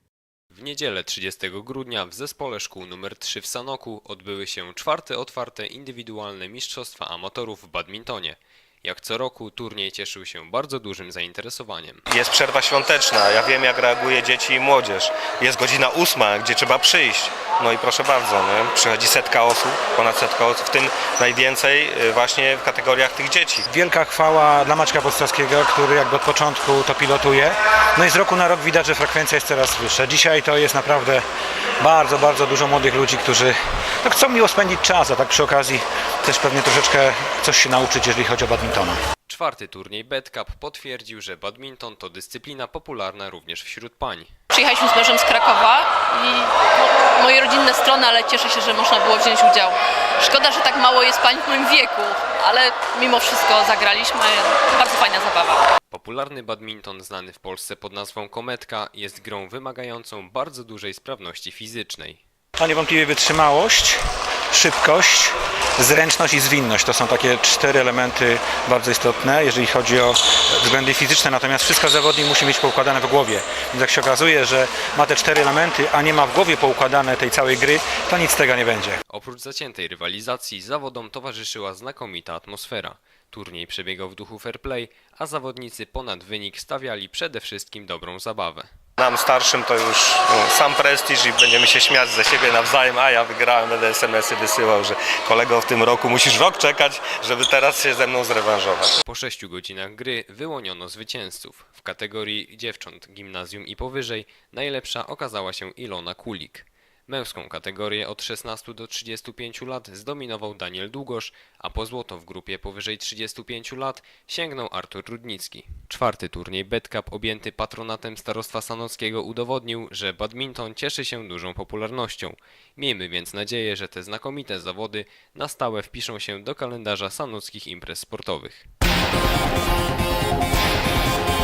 W niedzielę 30 grudnia w zespole szkół nr 3 w Sanoku odbyły się czwarte otwarte indywidualne mistrzostwa amatorów w badmintonie. Jak co roku turniej cieszył się bardzo dużym zainteresowaniem. Jest przerwa świąteczna, ja wiem jak reaguje dzieci i młodzież. Jest godzina ósma, gdzie trzeba przyjść. No i proszę bardzo, nie? przychodzi setka osób, ponad setka osób, w tym najwięcej y, właśnie w kategoriach tych dzieci. Wielka chwała dla Maćka Podstawskiego, który jakby od początku to pilotuje. No i z roku na rok widać, że frekwencja jest coraz wyższa. Dzisiaj to jest naprawdę bardzo, bardzo dużo młodych ludzi, którzy no, chcą miło spędzić czas, a tak przy okazji też pewnie troszeczkę coś się nauczyć, jeżeli chodzi o badmintona. Czwarty turniej Bedcup potwierdził, że badminton to dyscyplina popularna również wśród pań. Przyjechaliśmy z mężem z Krakowa i no, moje rodzinne strony, ale cieszę się, że można było wziąć udział. Szkoda, że tak mało jest pań w moim wieku, ale mimo wszystko zagraliśmy. Bardzo fajna zabawa. Popularny badminton znany w Polsce pod nazwą kometka jest grą wymagającą bardzo dużej sprawności fizycznej. To niewątpliwie wytrzymałość, szybkość, zręczność i zwinność. To są takie cztery elementy bardzo istotne, jeżeli chodzi o względy fizyczne. Natomiast wszystko zawodnik musi mieć poukładane w głowie. Więc jak się okazuje, że ma te cztery elementy, a nie ma w głowie poukładane tej całej gry, to nic z tego nie będzie. Oprócz zaciętej rywalizacji zawodom towarzyszyła znakomita atmosfera. Turniej przebiegał w duchu fair play, a zawodnicy ponad wynik stawiali przede wszystkim dobrą zabawę. Nam starszym to już no, sam prestiż i będziemy się śmiać ze siebie nawzajem, a ja wygrałem, będę SMS-y wysyłał, że kolego w tym roku musisz rok czekać, żeby teraz się ze mną zrewanżować. Po sześciu godzinach gry wyłoniono zwycięzców. W kategorii dziewcząt gimnazjum i powyżej najlepsza okazała się Ilona Kulik. Męską kategorię od 16 do 35 lat zdominował Daniel Długosz, a po złoto w grupie powyżej 35 lat sięgnął Artur Rudnicki. Czwarty turniej Bedcup objęty patronatem Starostwa Sanockiego udowodnił, że badminton cieszy się dużą popularnością. Miejmy więc nadzieję, że te znakomite zawody na stałe wpiszą się do kalendarza sanockich imprez sportowych.